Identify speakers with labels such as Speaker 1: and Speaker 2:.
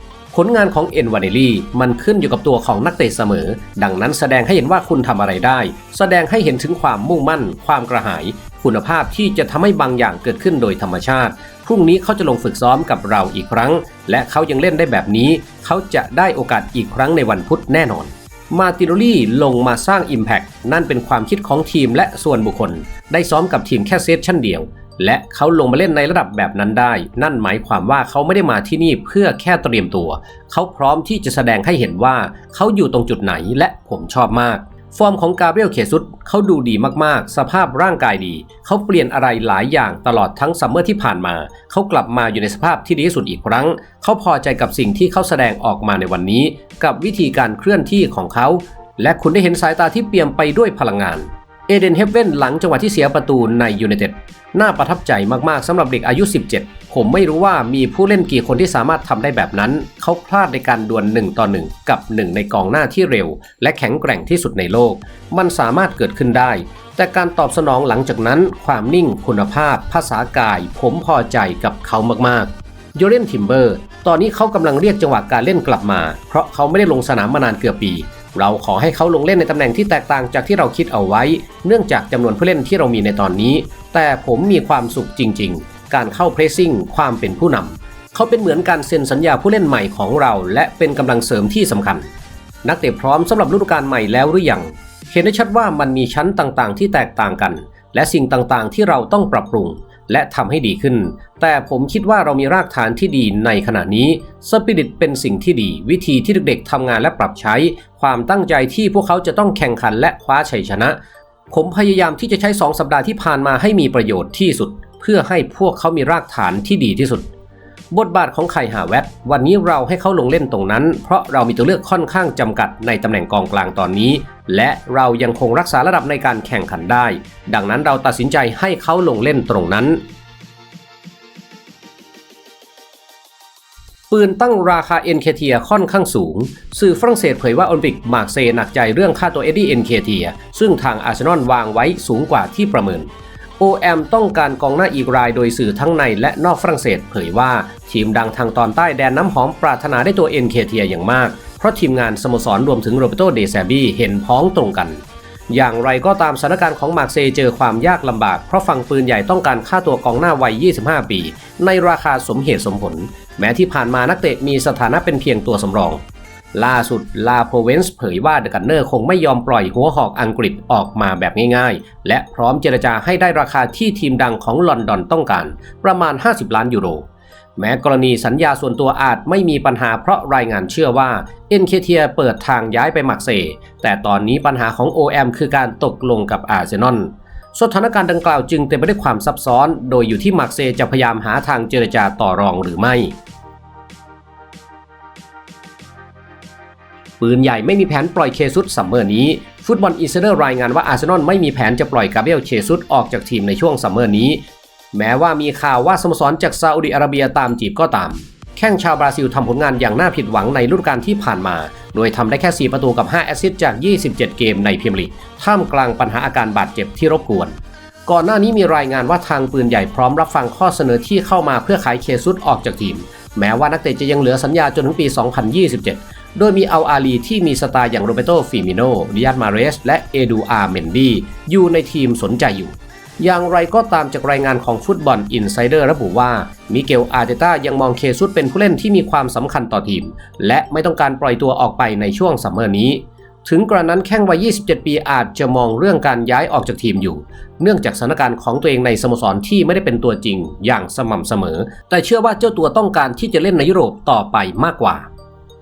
Speaker 1: ผลงานของเอ็นวาเนลี่มันขึ้นอยู่กับตัวของนักเตะเสมอ ดังนั้นแสดงให้เห็นว่าคุณทำอะไรได้ แสดงให้เห็นถึงความมุ่งมั่น ความกระหาย คุณภาพที่จะทำให้บางอย่างเกิดขึ้นโดยธรรมชาติ พรุ่งนี้เขาจะลงฝึกซ้อมกับเราอีกครั้ง และเขายังเล่นได้แบบนี้ เขาจะได้โอกาสอีกครั้งในวันพุธแน่นอนมาติโรลี่ลงมาสร้าง Impact นั่นเป็นความคิดของทีมและส่วนบุคคล ได้ซ้อมกับทีมแค่เซสชั่นเดียว และเขาลงมาเล่นในระดับแบบนั้นได้ นั่นหมายความว่าเขาไม่ได้มาที่นี่เพื่อแค่เตรียมตัว เขาพร้อมที่จะแสดงให้เห็นว่าเขาอยู่ตรงจุดไหนและผมชอบมาก ฟอร์มของกาเบรียลเคซุสเขาดูดีมากๆ สภาพร่างกายดี เขาเปลี่ยนอะไรหลายอย่างตลอดทั้งซัมเมอร์ที่ผ่านมา เขากลับมาอยู่ในสภาพที่ดีที่สุดอีกครั้ง เขาพอใจกับสิ่งที่เขาแสดงออกมาในวันนี้ กับวิธีการเคลื่อนที่ของเขา และคุณได้เห็นสายตาที่เปี่ยมไปด้วยพลังงาน เอเดนเฮฟเว่นหลังจังหวะที่เสียประตูในยูไนเต็ดน่าประทับใจมากๆสำหรับเด็กอายุ 17 ผมไม่รู้ว่ามีผู้เล่นกี่คนที่สามารถทำได้แบบนั้น เขาพลาดในการดวล1ต่อ1 กับ 1 ในกองหน้าที่เร็ว และแข็งแกร่งที่สุดในโลก มันสามารถเกิดขึ้นได้ แต่การตอบสนองหลังจากนั้น ความนิ่งคุณภาพ ภาษากาย ผมพอใจกับเขามากๆโยเรนทิมเบอร์ ตอนนี้เขากำลังเรียกจังหวะการเล่นกลับมา เพราะเขาไม่ได้ลงสนามมานานเกือบปี เราขอให้เขาลงเล่นในตำแหน่งที่แตกต่างจากที่เราคิดเอาไว้ เนื่องจากจำนวนผู้เล่นที่เรามีในตอนนี้ แต่ผมมีความสุขจริง ๆ การเข้าเพรสซิ่งความเป็นผู้นำเขาเป็นเหมือนการเซ็นสัญญาผู้เล่นใหม่ของเรา และเป็นกำลังเสริมที่สำคัญ นักเตะพร้อมสำหรับฤดูกาลใหม่แล้วหรือยังเห็นได้ชัดว่ามันมีชั้นต่างๆ ที่แตกต่างกัน และสิ่งต่างๆ ที่เราต้องปรับปรุง และทำให้ดีขึ้น แต่ผมคิดว่าเรามีรากฐานที่ดีในขณะนี้สปิริตเป็นสิ่งที่ดี วิธีที่เด็กๆทำงานและปรับใช้ ความตั้งใจที่พวกเขาจะต้องแข่งขันและคว้าชัยชนะ ผมพยายามที่จะใช้2สัปดาห์ที่ผ่านมาให้มีประโยชน์ที่สุด เพื่อให้พวกเขามีรากฐานที่ดีที่สุด บทบาทของไข่หาแวตวันนี้เราให้เขาลงเล่นตรงนั้น เพราะเรามีตัวเลือกค่อนข้างจำกัดในตำแหน่งกองกลางตอนนี้ และเรายังคงรักษาระดับในการแข่งขันได้ ดังนั้นเราตัดสินใจให้เขาลงเล่นตรงนั้น ปืนตั้งราคา n k t ค่อนข้างสูง สื่อฝรั่งเศสเผยว่าโอลิมปิกมาร์เซหนักใจเรื่องค่าตัวเอ็ดดี้เอ็นเคเทียซึ่งทางอาร์เซนอลวางไว้สูงกว่าที่ประเมิน OM ต้องการกองหน้าอีกรายโดยสื่อทั้งในและนอกฝรั่งเศส เผยว่าทีมดังทางตอนใต้แดนน้ำหอมปรารถนาได้ตัว n k t อย่างมาก เพราะทีมงานสโมสรรวมถึงโรเบโตเดซาบีเห็นพ้องตรงกัน อย่างไรก็ตามสถานการณ์ของมาร์กเซย์เจอความยากลำบาก เพราะฝั่งปืนใหญ่ต้องการค่าตัวกองหน้าวัย 25 ปี ในราคาสมเหตุสมผล แม้ที่ผ่านมานักเตะมีสถานะเป็นเพียงตัวสำรอง ล่าสุดลาโพเวนส์เผยว่าเดอะกันเนอร์คงไม่ยอมปล่อยหัวหอกอังกฤษออกมาแบบง่ายๆ และพร้อมเจรจาให้ได้ราคาที่ทีมดังของลอนดอนต้องการ ประมาณ 50 ล้านยูโร แม้กรณีสัญญาส่วนตัวอาจไม่มีปัญหาเพราะรายงานเชื่อว่าเอ็นเคเทียเปิดทางย้ายไปมักเซ แต่ตอนนี้ปัญหาของ OM คือการตกลงกับอาร์เซนอลสถานการณ์ดังกล่าวจึงเต็มไปด้วยความซับซ้อน โดยอยู่ที่มักเซจะพยายามหาทางเจรจาต่อรองหรือไม่ ปืนใหญ่ไม่มีแผนปล่อยเคซุสซัมเมอร์นี้ ฟุตบอลอินไซเดอร์รายงานว่าอาร์เซนอลไม่มีแผนจะปล่อยกาเบรียลเคซุสออกจากทีมในช่วงซัมเมอร์นี้ แม้ว่ามีข่าวว่าสโมสรจากซาอุดิอาระเบียตามจีบก็ตาม แข้งชาวบราซิลทำผลงานอย่างน่าผิดหวังในฤดูกาลที่ผ่านมา โดยทำได้แค่ 4 ประตูกับ 5 แอสซิสต์จาก 27 เกมในพรีเมียร์ลีกท่ามกลางปัญหาอาการบาดเจ็บที่รบกวนก่อนหน้านี้มีรายงานว่าทางปืนใหญ่พร้อมรับฟังข้อเสนอที่เข้ามาเพื่อขายเคซุสออกจากทีม แม้ว่านักเตะจะยังเหลือสัญญาจนถึงปี 2027 โดยมีอัลอาลีที่มีสไตล์อย่างโรเบโตฟิมิโนดิยัตมาเรส และเอดูอาร์เมนดีอยู่ในทีมสนใจอยู่ อย่างไรก็ตามจากรายงานของฟุตบอลอินไซเดอร์ระบุว่ามิเกลอาร์เตต้ายังมองเคซุสเป็นผู้เล่นที่มีความสำคัญต่อทีม และไม่ต้องการปล่อยตัวออกไปในช่วงซัมเมอร์นี้ถึงกระนั้นแข้งวัย 27 ปีอาจจะมองเรื่องการย้ายออกจากทีมอยู่ เนื่องจากสถานการณ์ของตัวเองในสโมสรที่ไม่ได้เป็นตัวจริงอย่างสม่ำเสมอ แต่เชื่อว่าเจ้าตัวต้องการที่จะเล่นในยุโรปต่อไปมากกว่า